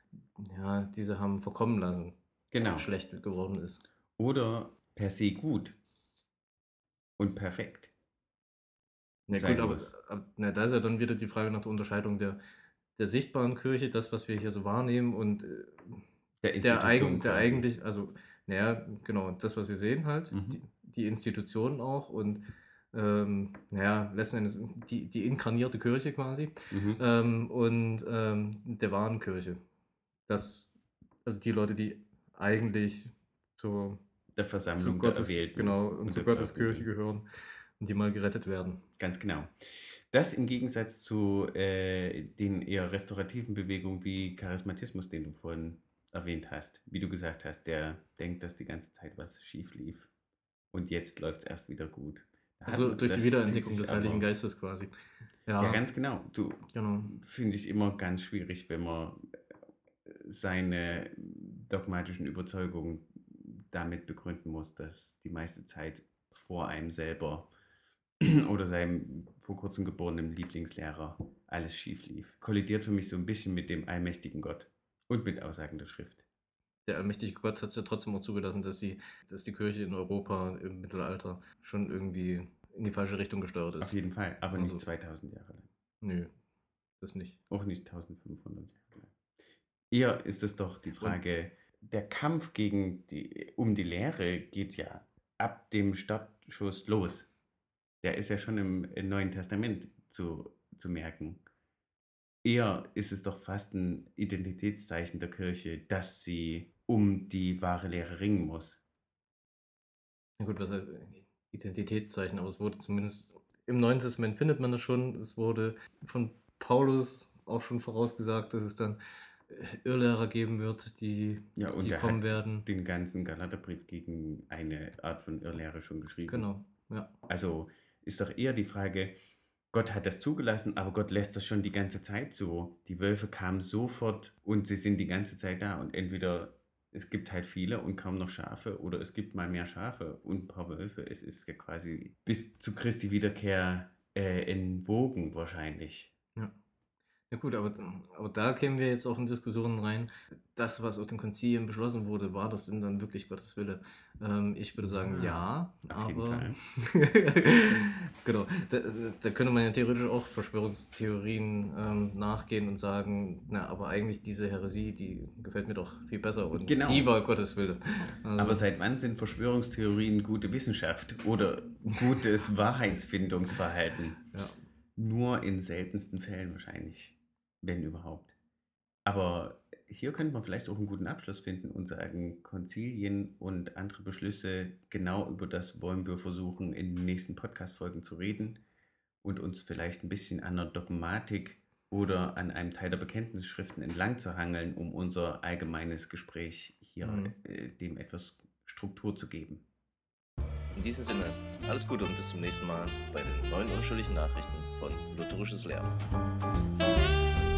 ja, diese haben verkommen lassen genau. schlecht geworden ist. Oder per se gut und perfekt. Na gut, aber, aber na, da ist ja dann wieder die Frage nach der Unterscheidung der, der sichtbaren Kirche, das, was wir hier so wahrnehmen und äh, der, der, eigen, der eigentlich, also, naja, genau, das, was wir sehen halt, mhm. die, die Institutionen auch und ähm, naja, letzten Endes die, die inkarnierte Kirche quasi mhm. ähm, und ähm, der wahren Kirche. Das, also die Leute, die eigentlich zur der Versammlung zu Gottes, der Erwählten genau, und, und zu Gottes Kirche gehören und die mal gerettet werden. Ganz genau. Das im Gegensatz zu äh, den eher restaurativen Bewegungen wie Charismatismus, den du vorhin erwähnt hast, wie du gesagt hast, der denkt, dass die ganze Zeit was schief lief. Und jetzt läuft es erst wieder gut. Also durch die Wiederentdeckung des Heiligen Geistes quasi. Ja, ja ganz genau. Du genau. finde ich immer ganz schwierig, wenn man seine dogmatischen Überzeugungen damit begründen muss, dass die meiste Zeit vor einem selber oder seinem vor kurzem geborenen Lieblingslehrer alles schief lief. Kollidiert für mich so ein bisschen mit dem allmächtigen Gott und mit Aussagen der Schrift. Der allmächtige Gott hat es ja trotzdem auch zugelassen, dass, sie, dass die Kirche in Europa im Mittelalter schon irgendwie in die falsche Richtung gesteuert ist. Auf jeden Fall, aber also, nicht 2000 Jahre lang. Nö, das nicht. Auch nicht 1500 Jahre lang. Eher ist es doch die Frage, der Kampf gegen die, um die Lehre geht ja ab dem Startschuss los. Der ist ja schon im, im Neuen Testament zu, zu merken. Eher ist es doch fast ein Identitätszeichen der Kirche, dass sie um die wahre Lehre ringen muss. Na gut, was heißt äh, Identitätszeichen? Aber es wurde zumindest im Neuen Testament findet man das schon. Es wurde von Paulus auch schon vorausgesagt, dass es dann Irrlehrer geben wird, die, Ja, und die er kommen hat werden. den ganzen Galaterbrief gegen eine Art von Irrlehre schon geschrieben. Genau, ja. Also ist doch eher die Frage, Gott hat das zugelassen, aber Gott lässt das schon die ganze Zeit zu. Die Wölfe kamen sofort und sie sind die ganze Zeit da und entweder es gibt halt viele und kaum noch Schafe oder es gibt mal mehr Schafe und ein paar Wölfe. Es ist ja quasi bis zu Christi Wiederkehr äh, in Wogen wahrscheinlich. Ja. Ja gut, aber, aber da kämen wir jetzt auch in Diskussionen rein. Das, was auf den Konzilien beschlossen wurde, war das denn dann wirklich Gottes Wille? Ähm, ich würde sagen, ja, Auf jeden aber Fall. genau, da, da könnte man ja theoretisch auch Verschwörungstheorien ähm, nachgehen und sagen, na, aber eigentlich diese Häresie, die gefällt mir doch viel besser und Genau. die war Gottes Wille. Also, Aber seit wann sind Verschwörungstheorien gute Wissenschaft oder gutes Wahrheitsfindungsverhalten? ja. Nur in seltensten Fällen wahrscheinlich, wenn überhaupt. Aber hier könnte man vielleicht auch einen guten Abschluss finden und sagen, Konzilien und andere Beschlüsse, genau über das wollen wir versuchen, in den nächsten Podcast-Folgen zu reden und uns vielleicht ein bisschen an der Dogmatik oder an einem Teil der Bekenntnisschriften entlang zu hangeln, um unser allgemeines Gespräch hier Mhm. äh, dem etwas Struktur zu geben. In diesem Sinne, alles Gute und bis zum nächsten Mal bei den neuen unschuldigen Nachrichten von Lutherisches Lernen.